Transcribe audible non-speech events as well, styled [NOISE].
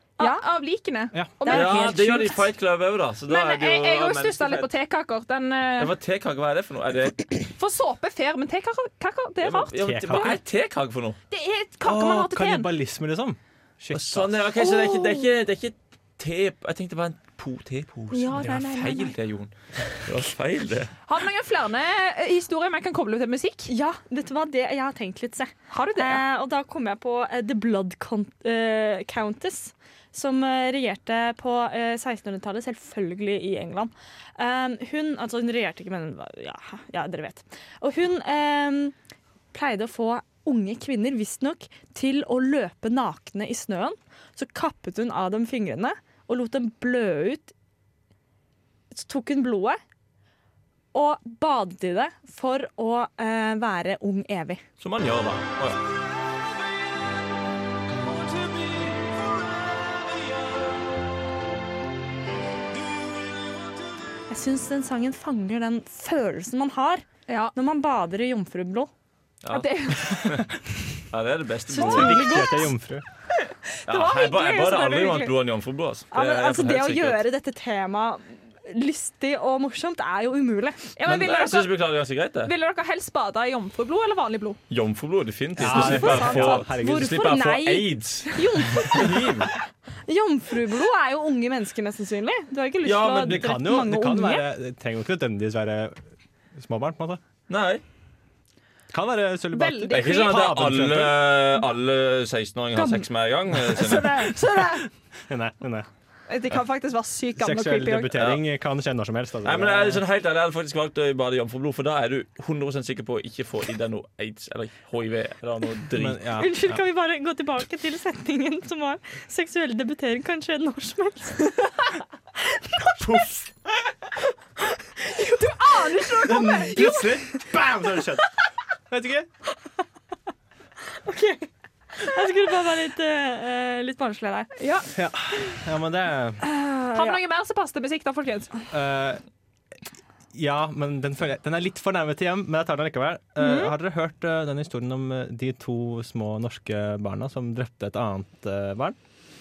Av, av likene. Og Ja, men- det gjør de i Fight Club òg, da. Så da Men er det jeg, jo jeg har jo menneskefett. stussa litt på tekekaker. Den, eh, Ja, men tekake, hva er det for noe? Er det, for såpe er fair, men tekekaker kaker, det er rart. ja, men, hva er tekake for noe? Det er kaker man har til teen. Kannibalisme, liksom. Shit, sånn, ja, ok, så det er ikke, det er ikke, det er ikke te... Jeg tenkte det var en po tepose. Ja, det var nei, nei, nei, feil, det, Jon. Det var feil, det. Har du noen flere eh, historier man kan koble til musikk? Ja, vet du hva? Det, jeg har tenkt litt, se. Har du det? Eh, og da kom jeg på eh, The Blood Count, eh, Countess, som eh, regjerte på eh, 1600-tallet, selvfølgelig i England. Eh, hun, altså hun regjerte ikke, men ja, ja dere vet. Og hun eh, pleide å få unge kvinner, visstnok, til å løpe nakne i snøen. Så kappet hun av dem fingrene og lot dem blø ut. Så tok hun blodet og badet i det for å eh, være ung evig. Som man gjør, da. Å, ja. Jeg syns den sangen fanger den følelsen man har når man bader i jomfrublod. Ja. At det, ja, det er det beste. Så blodet. det er viktig at jeg er jomfru. Ja, var jeg ba- hyggelig, Jeg så bader det er aldri hyggelig. blant blod enn jomfrublodet. altså. ja, men, er altså, helt det å sikkert. gjøre dette temaet lystig og morsomt er jo umulig. Men jeg syns vi klarer det ganske greit, det. Ville dere helst bade i jomfrublod eller vanlig blod? Jomfrublod, definitivt. Ja, Ja, så slipper jeg å hvorfor? få, Herregud, så så slipper jeg å få hvorfor nei? aids. [LAUGHS] Jomfrublod er jo unge mennesker, mest sannsynlig. Du har ikke lyst Ja, til å men det drepe kan jo, mange det kan unge. være Det trenger jo ikke nødvendigvis være småbarn, på en måte. Nei. Kan være sølibat. Det er ikke sånn at det er alle, alle 16-åringer har Gam- sex med en gang. eh, Så Synne. det, så det, Nei, nei, nei. det kan faktisk være sykt gammel og Seksuell creepy. også. debutering kan skje når som helst. altså. Nei, men det er sånn helt ærlig, Jeg hadde faktisk valgt å bade i jomfrublod, for da er du 100 sikker på å ikke få i deg noe aids eller hiv eller noe Men, Altså, drit. ja, Unnskyld, ja. kan vi bare gå tilbake til setningen som var seksuell debutering kan skje når som helst? Poff! Du aner ikke når det kommer! Plutselig, bam, så har det skjedd. Vet ikke. Jeg skulle bare være litt, eh, litt barnslig Eh, der. Ja. Ja, ja men det er Har vi noe mer som passer til musikk, da, folkens? Eh, ja, men den, føler jeg, den er litt for nærme til hjem, men jeg tar den likevel. Eh, Mhm. Har dere hørt eh, den historien om eh, de to små norske barna som drepte et annet eh, barn?